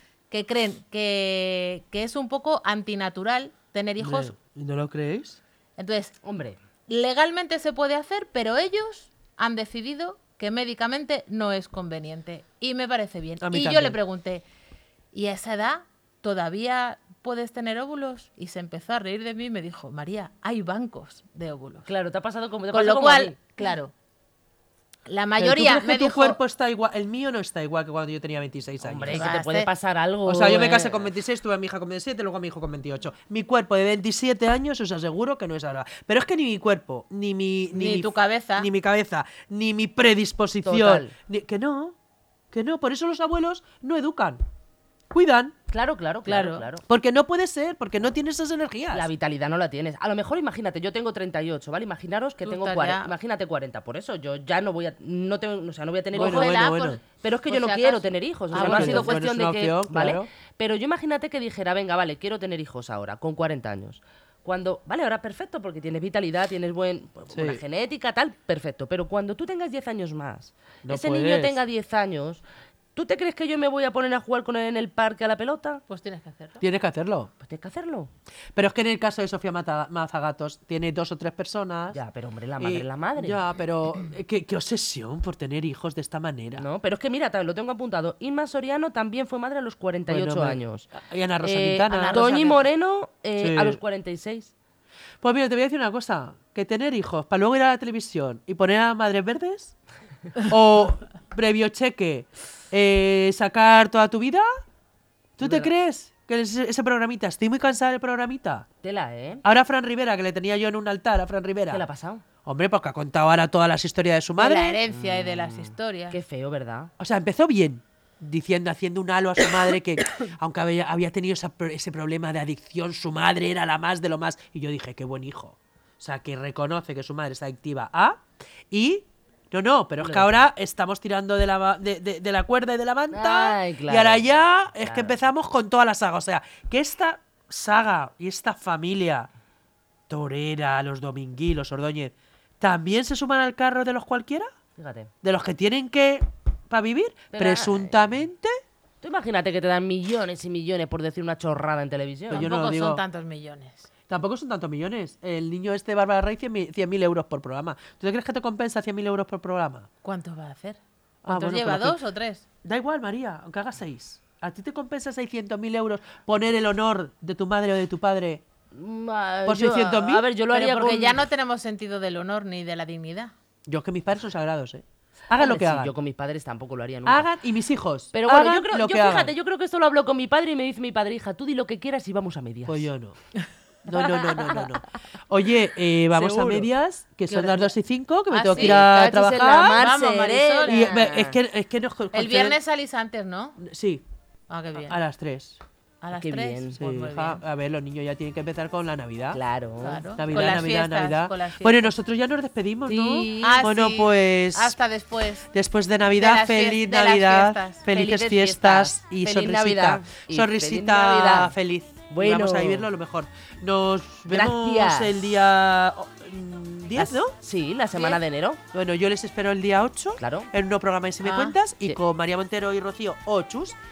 que creen que, que es un poco antinatural tener hijos. ¿No, ¿No lo creéis? Entonces, Hombre. legalmente se puede hacer, pero ellos han decidido que médicamente no es conveniente. Y me parece bien. A mí Y yo también. le pregunté, ¿y a esa edad todavía puedes tener óvulos? Y se empezó a reír de mí y me dijo, María, hay bancos de óvulos. Claro, te ha pasado como te Con pasó lo como a cual, mí. claro, la Pero mayoría ¿tú crees me que tu dijo... cuerpo está igual, el mío no está igual que cuando yo tenía 26 años. Hombre, Qué que te va, puede este- pasar algo. O sea, yo me eh. casé con 26, tuve a mi hija con 27, luego a mi hijo con 28. Mi cuerpo de 27 años os aseguro que no es ahora. Pero es que ni mi cuerpo, ni mi... Ni mi- tu cabeza. Ni mi cabeza, ni mi predisposición. Total. ni- que no, que no. Por eso los abuelos no educan. Cuidan. Claro, claro, claro, Claro. claro. Porque no puede ser, porque no tienes esas energías. La vitalidad no la tienes. A lo mejor, imagínate, yo tengo 38, ¿vale? Imaginaros que Tú tengo estás 40. ya- Imagínate 40. Por eso yo ya no voy a. No tengo, o sea, no voy a tener Bueno, hijos. bueno, por- bueno. Pero es que por yo no si quiero acaso. tener hijos. O Ah, sea, no bueno, ha sido entonces, bueno, cuestión es de una que. opción, ¿Vale? claro. Pero yo imagínate que dijera, venga, vale, quiero tener hijos ahora, con 40 años. Cuando, vale, ahora perfecto, porque tienes vitalidad, tienes buen, pues, Sí. buena genética, tal, perfecto. Pero cuando tú tengas 10 años más, No ese niño puedes. tenga 10 años, ¿tú te crees que yo me voy a poner a jugar con él en el parque a la pelota? Pues tienes que hacerlo. Tienes que hacerlo. Pues tienes que hacerlo. Pero es que en el caso de Sofía Mata- Mazagatos tiene dos o tres personas. Ya, pero hombre, la madre y- es la madre. Ya, pero eh, qué, qué obsesión por tener hijos de esta manera. No, pero es que mira, también lo tengo apuntado. Inma Soriano también fue madre a los 48 Bueno, me- años. Y Ana Rosa Eh, Quintana. Ana Toñi Rosa- Moreno eh, Sí. a los 46. Pues mira, te voy a decir una cosa. Que tener hijos para luego ir a la televisión y poner a Madres Verdes o previo cheque eh, sacar toda tu vida, ¿tú te crees que ese, ese programita? Estoy muy cansada del programita. Tela, ¿eh? Ahora Fran Rivera, que le tenía yo en un altar a Fran Rivera. ¿Qué le ha pasado? Hombre, porque ha contado ahora todas las historias de su De la madre. Mm, herencia y de las historias. Qué feo, ¿verdad? O sea, empezó bien. diciendo, haciendo un halo a su madre que, aunque había, había tenido esa pro- ese problema de adicción, su madre era la más de lo más. Y yo dije, qué buen hijo. O sea, que reconoce que su madre es adictiva a. Y. No, no, pero es que ahora estamos tirando de la, ba- de, de- de la cuerda y de la manta. Ay, Y ahora claro. ya es que Claro. empezamos con toda la saga. O sea, que esta saga y esta familia torera, los Dominguí, los Ordóñez, ¿también se suman al carro de los cualquiera? Fíjate. ¿De los que tienen que. para vivir? Pero, presuntamente. Tú imagínate que te dan millones y millones por decir una chorrada en televisión. Pero yo no Tampoco lo digo. son tantos millones. Tampoco son tantos millones. El niño este de Bárbara Rey, 100.000 100.000 euros por programa. ¿Tú te crees que te compensa 100.000 euros por programa? ¿Cuántos va a hacer? Ah, ¿Cuántos bueno, lleva? pero que- ¿Dos o tres? Da igual, María, aunque hagas seis. ¿A ti te compensa 600.000 euros poner el honor de tu madre o de tu padre? Mm, ah, ¿Por yo- 600.000? A ver, yo lo Pero haría porque con- ya no tenemos sentido del honor ni de la dignidad. Yo es que mis padres son sagrados, ¿eh? Hagan lo Hombre, que sí, hagan. Yo con mis padres tampoco lo haría nunca. Hagan y mis hijos. Pero bueno, hagan yo creo, lo yo que hagan. fíjate, yo creo que esto lo habló con mi padre y me dice mi padre, hija, tú di lo que quieras y vamos a medias. Pues yo no. No, no, no, no, no. no. Oye, eh, vamos Seguro. a medias, que son las 2 y 5, que me Ah, tengo sí, que ir a Cachis en la trabajar. mar Vamos, Marisol. serena. Y, eh, es, que, es que nos El conceden- viernes salís antes, ¿no? Sí, Ah, qué bien. a las 3. A las Qué tres. bien, Pues muy Sí, bien. hija, a ver, los niños ya tienen que empezar con la Navidad. Claro. Claro. Navidad, con las Navidad, fiestas, Navidad. con las fiestas. Bueno, nosotros ya nos despedimos, Sí. ¿no? Ah, bueno, sí. pues Hasta después. después de Navidad, las fies- feliz de las Navidad, fiestas. felices Felices fiestas fiestas. y Feliz sonrisita. Navidad. Y sonrisita feliz Navidad. feliz. Y Bueno. Vamos a vivirlo a lo mejor. Nos vemos Gracias. el día oh, mm, 10, Las- ¿no? Sí, la semana Diez. de enero. Bueno, yo les espero el día 8 Claro. en un nuevo programa de Si Me Ah. Cuentas y Sí. con María Montero y Rocío Ochus